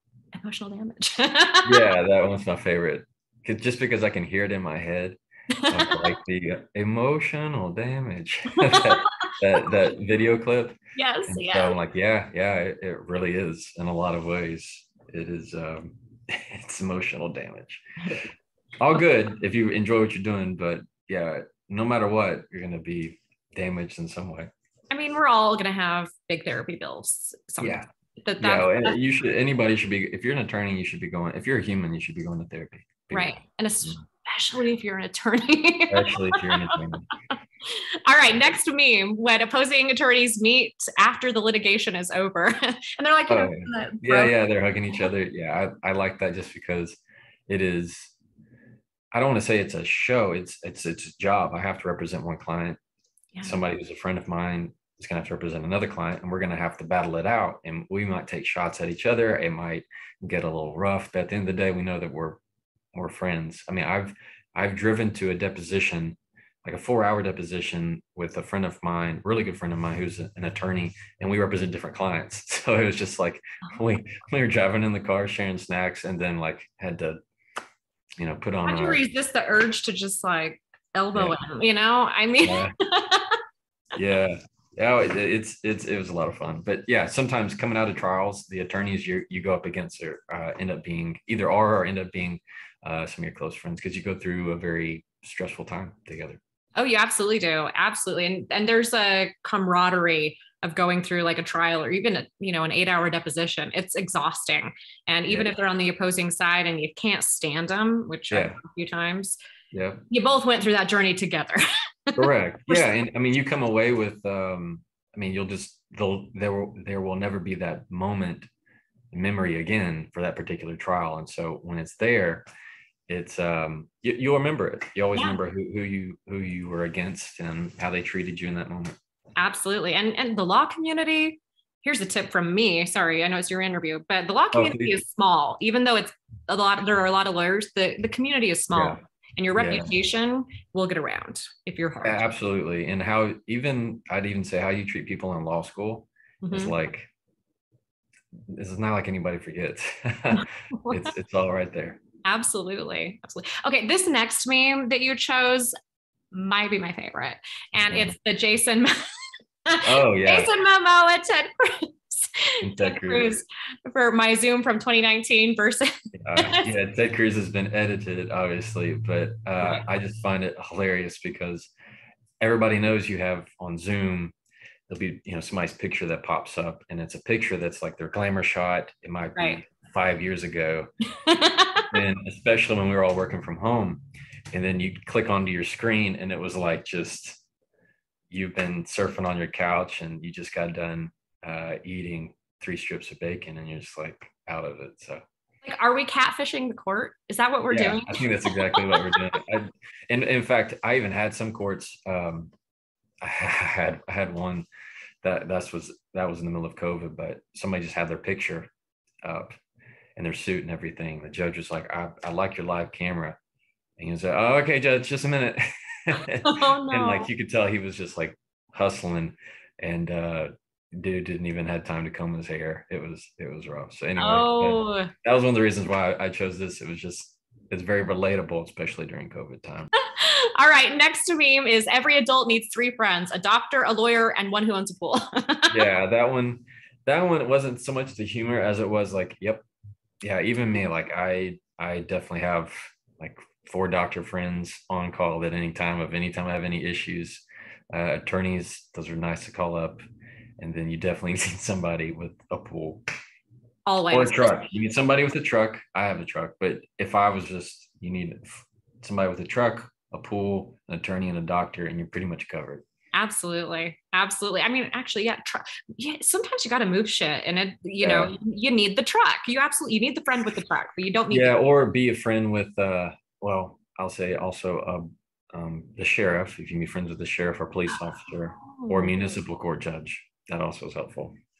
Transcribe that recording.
emotional damage. yeah, that one's my favorite. Just because I can hear it in my head. like the emotional damage that, that, that video clip yes and yeah so i'm like yeah yeah it, it, really is in a lot of ways it is um it's emotional damage all good if you enjoy what you're doing but yeah no matter what you're going to be damaged in some way I mean, we're all going to have big therapy bills. Yeah. That, yeah. You should, anybody should be, if you're an attorney, you should be going, if you're a human, you should be going to therapy. Right. And especially if you're an attorney. especially if you're an attorney. All right, next meme when opposing attorneys meet after the litigation is over, and they're like, oh, yeah. yeah, yeah, they're hugging each other. Yeah, I, I like that just because it is. I don't want to say it's a show. It's it's it's a job. I have to represent one client. Yeah. Somebody who's a friend of mine is going to have to represent another client and we're going to have to battle it out and we might take shots at each other it might get a little rough but at the end of the day we know that we're we're friends i mean i've i've driven to a deposition like a four hour deposition with a friend of mine really good friend of mine who's an attorney and we represent different clients so it was just like uh-huh. we we were driving in the car sharing snacks and then like had to you know put on how do you resist the urge to just like elbow yeah. him you know i mean yeah. yeah yeah, it, it's it's it was a lot of fun. But yeah, sometimes coming out of trials, the attorneys you you go up against are, uh, end up being either are or end up being uh, some of your close friends because you go through a very stressful time together. Oh, you absolutely do, absolutely, and and there's a camaraderie of going through like a trial or even a, you know an eight hour deposition it's exhausting and even yeah. if they're on the opposing side and you can't stand them which yeah. a few times yeah you both went through that journey together Correct. yeah, and I mean, you come away with, um, I mean, you'll just there will there will never be that moment memory again for that particular trial, and so when it's there, it's um you, you'll remember it. You always yeah. remember who who you who you were against and how they treated you in that moment. Absolutely, and and the law community. Here's a tip from me. Sorry, I know it's your interview, but the law oh, community oh, is small. Even though it's a lot, there are a lot of lawyers. The the community is small. Yeah and your reputation yeah. will get around if you're hard. Absolutely. And how even I'd even say how you treat people in law school mm-hmm. is like this is not like anybody forgets. it's it's all right there. Absolutely. Absolutely. Okay, this next meme that you chose might be my favorite. And it's the Jason Oh yeah. Jason Momoa Ted. Ted Cruz for my Zoom from 2019 versus. uh, yeah, Ted Cruz has been edited, obviously, but uh, I just find it hilarious because everybody knows you have on Zoom. There'll be you know somebody's picture that pops up, and it's a picture that's like their glamour shot. It might right. be five years ago, and especially when we were all working from home, and then you click onto your screen, and it was like just you've been surfing on your couch and you just got done uh, eating three strips of bacon and you're just like out of it. So, like, are we catfishing the court? Is that what we're yeah, doing? I think that's exactly what we're doing. I, and in fact, I even had some courts. Um, I had I had one that that was that was in the middle of COVID, but somebody just had their picture up and their suit and everything. The judge was like, "I, I like your live camera," and he was like, "Oh, okay, judge, just a minute." oh, no. And like you could tell, he was just like hustling, and uh, dude didn't even have time to comb his hair. It was it was rough. So anyway, oh. that, that was one of the reasons why I chose this. It was just it's very relatable, especially during COVID time. All right, next meme is every adult needs three friends: a doctor, a lawyer, and one who owns a pool. yeah, that one. That one wasn't so much the humor as it was like, yep, yeah. Even me, like I, I definitely have like four doctor friends on call at any time of any time I have any issues. Uh, attorneys, those are nice to call up and then you definitely need somebody with a pool. Always. Or a truck. You need somebody with a truck. I have a truck, but if I was just, you need somebody with a truck, a pool, an attorney, and a doctor, and you're pretty much covered. Absolutely, absolutely. I mean, actually, yeah. Tr- yeah sometimes you got to move shit, and it, you yeah. know, you need the truck. You absolutely, you need the friend with the truck, but you don't need. Yeah, the- or be a friend with. uh Well, I'll say also uh, um, the sheriff. If you can be friends with the sheriff or police officer oh. or municipal court judge that also is helpful.